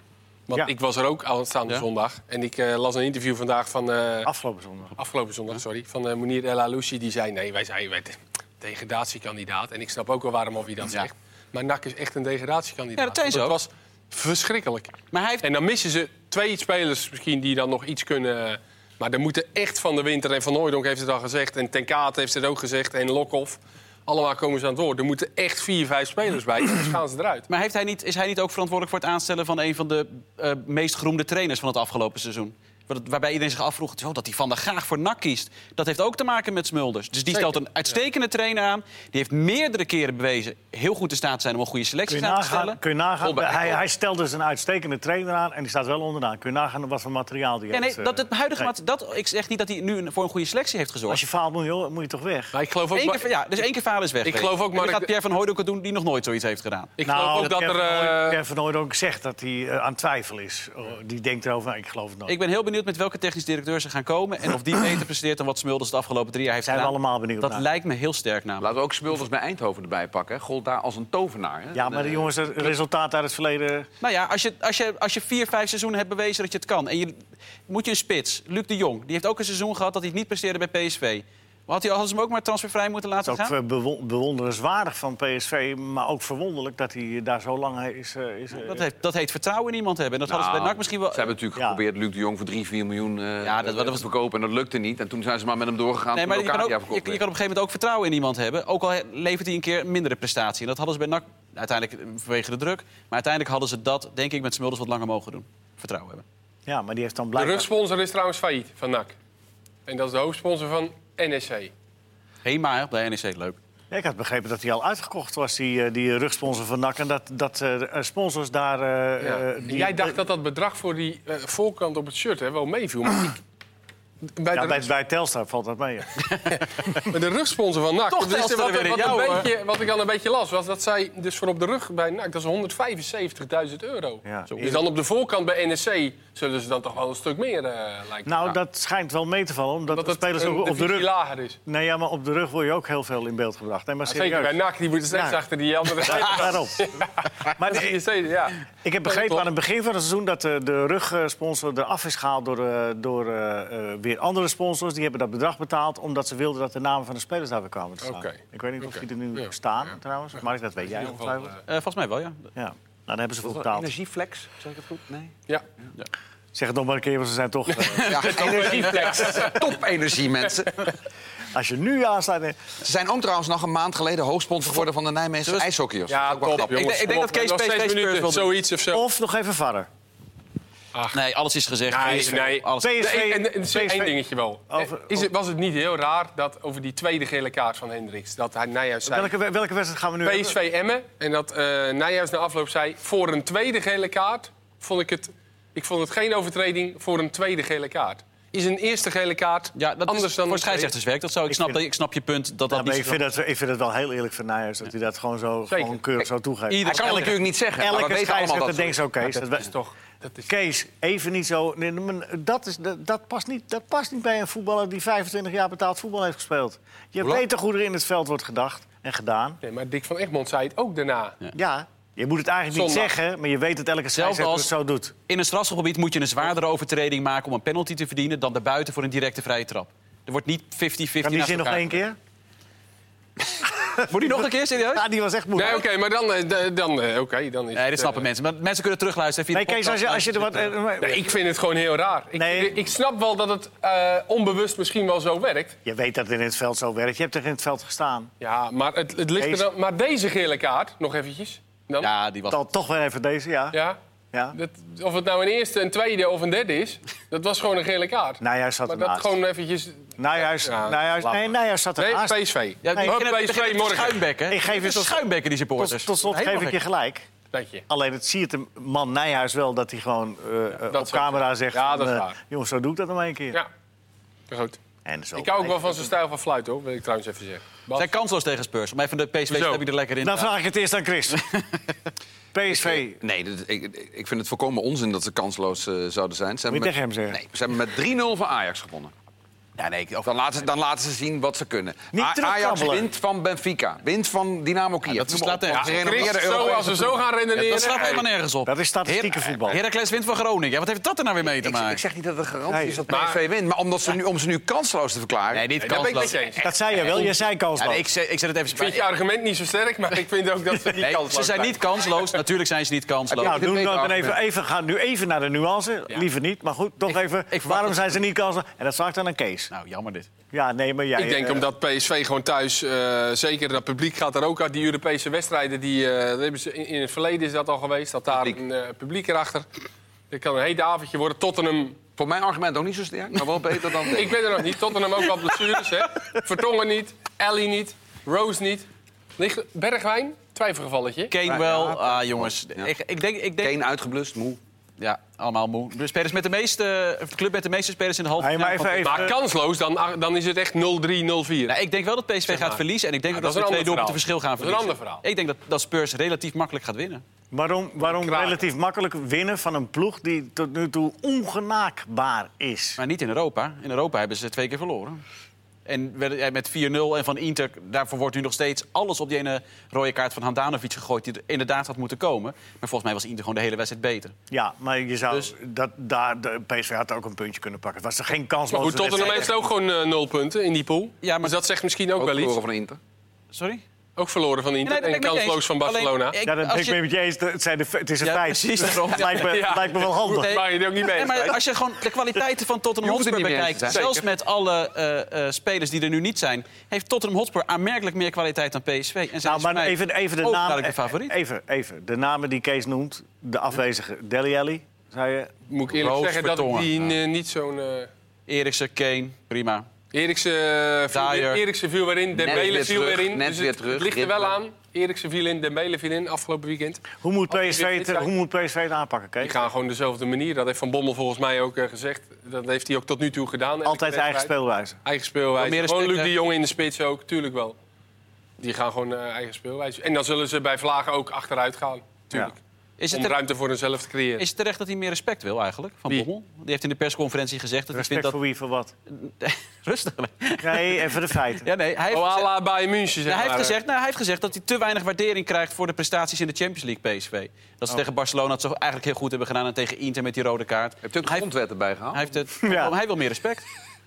Want Ja. ik was er ook aanstaande Ja. zondag. En ik eh, las een interview vandaag van. eh, Afgelopen zondag. afgelopen zondag, sorry. Van eh Mounir El Alouchi. Die zei: nee, wij zijn wij zijn degradatiekandidaat. En ik snap ook wel waarom of hij dat Ja. zegt. Maar NAC is echt een degradatiekandidaat. Ja, dat zijn ze Want ook. was verschrikkelijk. maar hij heeft En dan missen ze twee spelers misschien die dan nog iets kunnen. eh, Maar er moeten echt van de winter. En Van Hooijdonk heeft het al gezegd. En Ten Kaat heeft het ook gezegd. En Lokhoff. Allemaal komen ze aan het woord. Er moeten echt vier, vijf spelers bij. Anders gaan ze eruit. Maar heeft hij niet, is hij niet ook verantwoordelijk voor het aanstellen van een van de eh, meest geroemde trainers van het afgelopen seizoen? Waar- Waarbij iedereen zich afvroeg "Zo, dat hij Van der Graag voor NAC kiest. Dat heeft ook te maken met Smulders. Dus die Zeker, stelt een uitstekende trainer aan. Die heeft meerdere keren bewezen heel goed in staat te zijn om een goede Kun selectie je samen te nagaan, stellen. kun je nagaan Volberg, hij, ook. hij stelt dus een uitstekende trainer aan en die staat wel onderaan. Kun je nagaan wat voor materiaal die Ja, nee, heeft. eh, dat het huidige nee. mat- dat, ik zeg niet dat hij nu een- voor een goede selectie heeft gezorgd. Als je faalt, moet je, moet je toch weg? Maar ik geloof ook, Eén maar- keer, ja, dus één keer falen is weg. Ik geweest. geloof ook, En maar dan gaat ik- Pierre van Hooydonk het doen die nog nooit zoiets heeft gedaan. ik Nou, geloof ook dat, er. eh, Pierre van Hooyd ook zegt dat hij eh, aan twijfel is. Oh, die denkt erover, ik geloof het nooit. Ik ben heel benieuwd met welke technisch directeur ze gaan komen... en of die beter presteert dan wat Smulders de afgelopen drie jaar heeft Zijn we gedaan. allemaal benieuwd Dat naar. lijkt me heel sterk namelijk. Laten we ook Smulders bij Eindhoven erbij pakken. hè. Gold daar als een tovenaar. Hè? Ja, maar de Eh, jongens, het resultaat uit het verleden... Nou ja, als je, als, je, als je vier, vijf seizoenen hebt bewezen dat je het kan. En je, moet je een spits. Luc de Jong, die heeft ook een seizoen gehad dat hij het niet presteerde bij PSV. Maar had hij, hadden ze hem ook maar transfervrij moeten laten Het is ook gaan? eh, bewo- bewonderenswaardig van PSV, maar ook verwonderlijk dat hij eh, daar zo lang he- is. eh, is eh, Dat heet, dat heet vertrouwen in iemand hebben. En dat hadden ze nou, bij NAC misschien wel... Ze hebben natuurlijk Ja. geprobeerd Luc de Jong voor 3, 4 miljoen eh Ja, dat- dat te was- verkopen. En dat lukte niet. En toen zijn ze maar met hem doorgegaan. Nee, toen maar je kan, ook, Locadia je, je kan op verkocht een werd. gegeven moment ook vertrouwen in iemand hebben. Ook al he- levert hij een keer een mindere prestatie. En dat hadden ze bij NAC uiteindelijk eh, vanwege de druk. Maar uiteindelijk hadden ze dat, denk ik, met Smulders wat langer mogen doen. Vertrouwen hebben. Ja, maar die heeft dan De blijkbaar... rugsponsor is trouwens failliet van NAC. En dat is de hoofdsponsor van NEC. Hema hè, bij NEC, leuk. Ja, Ik had begrepen dat hij al uitgekocht was, die, eh, die rugsponsor van NAC. En dat, dat eh, de, eh, sponsors daar... eh, Ja. eh, En die- Jij dacht dat dat bedrag voor die eh, voorkant op het shirt hè, wel meeviel. Maar ik, bij, Ja, de, bij, bij Telstar valt dat mee. ja. bij de rugsponsor van NAC. Toch dat is telt er er wat, weer in wat, jou, een hoor. beetje, wat ik dan een beetje las, was dat zij dus voor op de rug bij NAC, dat is 175.000 euro. Ja. Zo. Dus dan op de voorkant bij NEC zullen ze dan toch wel een stuk meer eh lijken. Nou, dat schijnt wel mee te vallen, omdat dat de spelers ook op de rug... lager is. Nee, ja, maar op de rug word je ook heel veel in beeld gebracht. Nee, maar Zeker bij serieus. NAC, die moeten steeds Ja. achter die andere Ja, zijkant. daarom. Maar Dat de- is steeds- ja. ik heb Ja, begrepen klopt. aan het begin van het seizoen dat eh, de rugsponsor eraf is gehaald door, eh, door eh, eh, weer andere sponsors. Die hebben dat bedrag betaald omdat ze wilden dat de namen van de spelers daar weer kwamen te staan. Oké. Ik weet niet of Oké. die er nu Ja. staan trouwens. Maar dat weet jij In ieder geval, ongetwijfeld. eh, Eh, volgens mij wel, ja. Ja, nou, daar hebben ze voor Was dat betaald. Energieflex, zeg ik het goed? Nee. Ja. Zeg het nog maar een keer, want ze zijn toch... eh, Ja, top energie, mensen. als je nu aansluit... eh, Ze zijn ook trouwens nog een maand geleden hoogsponsor geworden van de Nijmeegse Dus- ijshockeyers. Ja, Ook wel top, grappig. jongens. Ik denk- ik denk dat Kees PSV Nog zes Spurs minuten, wil doen. Oh, zoiets of zo. Of nog even verder. Nee, alles is gezegd. Nee, Alles- nee. Alles. PSV Nee, en, en, PSV één dingetje wel. Over- is het, was het niet heel raar dat over die tweede gele kaart van Hendricks... dat hij Nijhuis zei, Welke, welke wedstrijd gaan we nu hebben? PSV Emmen... en dat eh Nijhuis na afloop zei, voor een tweede gele kaart... vond ik het, ik vond het geen overtreding voor een tweede gele kaart. is een eerste gele kaart Ja, dat anders is dan voor een tweede. scheidsrechterswerk. Dat zou ik, Ik snap, vind- dat- ik snap je punt dat Ja, maar dat niet ik, zo- vind dat, ik vind het wel heel eerlijk van Nijers dat hij dat gewoon zo Zeker. gewoon keurig zo toegeeft. Hij kan het natuurlijk niet zeggen. maar we Elke weten allemaal scheidsrechter dat denkt zo, Kees. Dat Dat is we- toch... Dat is, Kees, even niet zo. nee, maar Dat, is, dat, dat past niet, dat past niet bij een voetballer die 25 jaar betaald voetbal heeft gespeeld. Je Hoe lang- weet toch hoe er in het veld wordt gedacht en gedaan. nee, maar Dick van Egmond zei het ook daarna. Ja, je moet het eigenlijk niet Zondag. zeggen, maar je weet dat elke scheidsrechter als- het zo doet. In een strafschopgebied moet je een zwaardere overtreding maken om een penalty te verdienen dan daarbuiten voor een directe vrije trap. Er wordt niet 50-50 Kan die naast zin nog elkaar. één keer? Moet die nog een keer, serieus? Ja, die was echt Nee, moeilijk. oké, maar dan, eh, d- dan, eh, oké, dan is Nee, het, dit eh, snappen mensen. Maar mensen kunnen terugluisteren via Nee, de Kees, als je, als je er wat... eh, maar- Nee, ik vind het gewoon heel raar. Ik, Nee. ik snap wel dat het eh, onbewust misschien wel zo werkt. Je weet dat het in het veld zo werkt. Je hebt er in het veld gestaan. Ja, maar, het, het ligt er Deze- dan, maar deze gele kaart, nog eventjes. Dan, ja. Ja, die was... Dan toch weer even deze, ja. ja. dat, of het nou een eerste, een tweede of een derde is, dat was gewoon een gele kaart. Nijhuis zat maar dat ernaast. gewoon eventjes... Nijhuis, Ja, Nijhuis, laat nee, Nijhuis zat Nee, ernaast. PSV. Ja, Nee. die beginnen- PSV beginnen te morgen. Schuimbekken. Ik geef je Te tot- schuimbekken, die supporters. Tot, Dus tot slot Helemaal geef ik je gek. gelijk. Dat je. Alleen het ziet de man Nijhuis wel dat hij gewoon eh, eh, dat op is camera waar. zegt... Ja, dat van, is eh, waar. jongens, zo doe ik dat nog maar een keer. Ja, goed. En zo Ik hou ook wel blijft van zijn stijl van fluit, hoor, wil ik trouwens even zeggen. Bas? Zijn kansloos tegen Spurs. Maar even de PSV Zo. heb je er lekker in. het. Dan vraag ik het eerst aan Chris. PSV, Nee, dat- ik, ik vind het volkomen onzin dat ze kansloos eh, zouden zijn. Ze Moet je hebben tegen hem met- zeggen. Nee, ze hebben met 3-0 van Ajax gewonnen. Ja, nee, ik- Dan laten, ze, dan laten ze zien wat ze kunnen. Niet A- Ajax terugkrabbelen. wint van Benfica. Wint van Dynamo Kiev. dat is- Noem maar laat- op. ja, Ze Chris, renoveren de Zo, Europese als we ploeg. zo gaan redeneren... dat slaat nee. helemaal nergens op. dat is statistieke Heer- voetbal. Heracles wint van Groningen. Ja, wat heeft dat er nou weer mee te Ik, ik maken? zeg niet dat het garantie Nee. is dat Maar- PSV wint. Maar omdat ze nu, om ze nu kansloos te verklaren... Nee, niet Nee, dat ben ik kansloos. met je eens. Dat zei je wel, je zei Ja, nee, kansloos. ik, zeg, ik zet het even... Ik vind je argument niet zo sterk, maar ik vind ook dat ze niet Nee, kansloos ze zijn zijn. niet kansloos. Natuurlijk zijn ze niet kansloos. Ja, Nou, ik doen we weet dan het even, even, gaan nu even naar de nuance. Liever niet, maar goed, toch even. ik verwacht waarom het. zijn ze niet kansloos? En dat zag ik dan aan Kees. Nou, jammer dit. Ja, nee, maar jij... Ik denk eh, omdat PSV gewoon thuis, eh, zeker dat publiek gaat er ook uit. Die Europese wedstrijden, die, eh, dat hebben ze, in, in het verleden is dat al geweest. Dat daar een eh, publiek erachter. Dit kan een hete avondje worden. Tottenham, Voor mijn argument ook niet zo sterk, maar wel beter dan... ik ben er nog niet. Tottenham ook wat blessures, hè. Vertongen niet, Ellie niet, Rose niet. Ligt- Bergwijn, twijfelgevalletje. Kane wel. Ah, jongens. Ik, ik denk... Ik denk Kane uitgeblust, moe. ja, allemaal moe. De spelers met de meeste... De club met de meeste spelers in de halve Nee, maar even, even, Maar kansloos, dan, dan is het echt 0-3, 0-4. Nou, ik denk wel dat PSV gaat verliezen. En ik denk Ja, ook dat, dat is ze een twee ander doelpunten verschil gaan verhaal. verliezen. Dat is een ander Ik denk dat, dat Spurs relatief makkelijk gaat winnen. Waarom, waarom Kraken. relatief makkelijk winnen van een ploeg die tot nu toe ongenaakbaar is? Maar niet in Europa. In Europa hebben ze twee keer verloren. En werden- eh, met 4-0 en van Inter, daarvoor wordt nu nog steeds alles op die ene rode kaart van Handanovic gegooid... die er inderdaad had moeten komen. Maar volgens mij was Inter gewoon de hele wedstrijd beter. Ja, maar je zou Dus- dat, daar, de PSV had ook een puntje kunnen pakken. Het was er geen kans Maar goed, Tottenham heeft ook gewoon eh, nul punten in die pool. Ja, maar- Dus dat zegt misschien ook, Ook wel iets. verloren van Inter. Sorry? Ook verloren van Inter Nee, dat ben en ik met je kansloos eens. van Barcelona. Alleen, ik- Ja, dat ben als ik je- mee met je eens. Het, zijn de, het is een Ja, feit. precies, daarom. Het lijkt me, Ja. het lijkt me wel handig. Nee. Waar je het ook niet mee Nee, eens maar bent. als je gewoon de kwaliteiten van Tottenham Je hoeft het Hotspur niet mee eens bekijkt... te zijn. zelfs met alle eh, eh, spelers die er nu niet zijn... heeft Tottenham Hotspur aanmerkelijk meer kwaliteit dan PSV. En zijn Nou, dus maar voor mij even, even de ook namen. duidelijk de favoriet. Even, even. De namen die Kees noemt. De afwezige Deli Alli, zei je. Moet ik eerlijk Roos, zeggen dat ik Vertongen. die eh, niet zo'n... eh, Eriksen, Kane, prima. Eriksen eh, viel, Dyer. Eriksen viel weer in, Dembele weer viel terug, weer in. net Dus weer het, terug, het ligt er Ritme. wel aan. Eriksen viel in, Dembele viel in afgelopen weekend. Hoe moet Als die PSV dit het, zijn- hoe moet PSV het aanpakken, Die Kees? gaan gewoon dezelfde manier. Dat heeft Van Bommel volgens mij ook eh, gezegd. Dat heeft hij ook tot nu toe gedaan. Elke Altijd eigen wedstrijd. speelwijze. Eigen Wel meer speelwijze. Gewoon respect, Luc de hè? Jong in de spits ook, tuurlijk wel. Die gaan gewoon eh, eigen speelwijze. En dan zullen ze bij Vlagen ook achteruit gaan. Tuurlijk. Is het, Om te- ruimte voor hunzelf te creëren. is het terecht dat hij meer respect wil eigenlijk, Van Wie? Bommel? Die heeft in de persconferentie gezegd dat Respect hij voor vindt wie, voor wat? dat... Rustig. Nee, even de feiten. Ja, nee, hij heeft, Oh, à gezegd, la Bayern München, zeg hij, heeft maar. gezegd, nou, hij heeft gezegd dat hij te weinig waardering krijgt... voor de prestaties in de Champions League PSV. Dat Oh. ze tegen Barcelona het zo eigenlijk heel goed hebben gedaan... en tegen Inter met die rode kaart. Heeft u ook de Hij- grondwet erbij gehaald? Hij, heeft het, Ja. hij wil meer respect.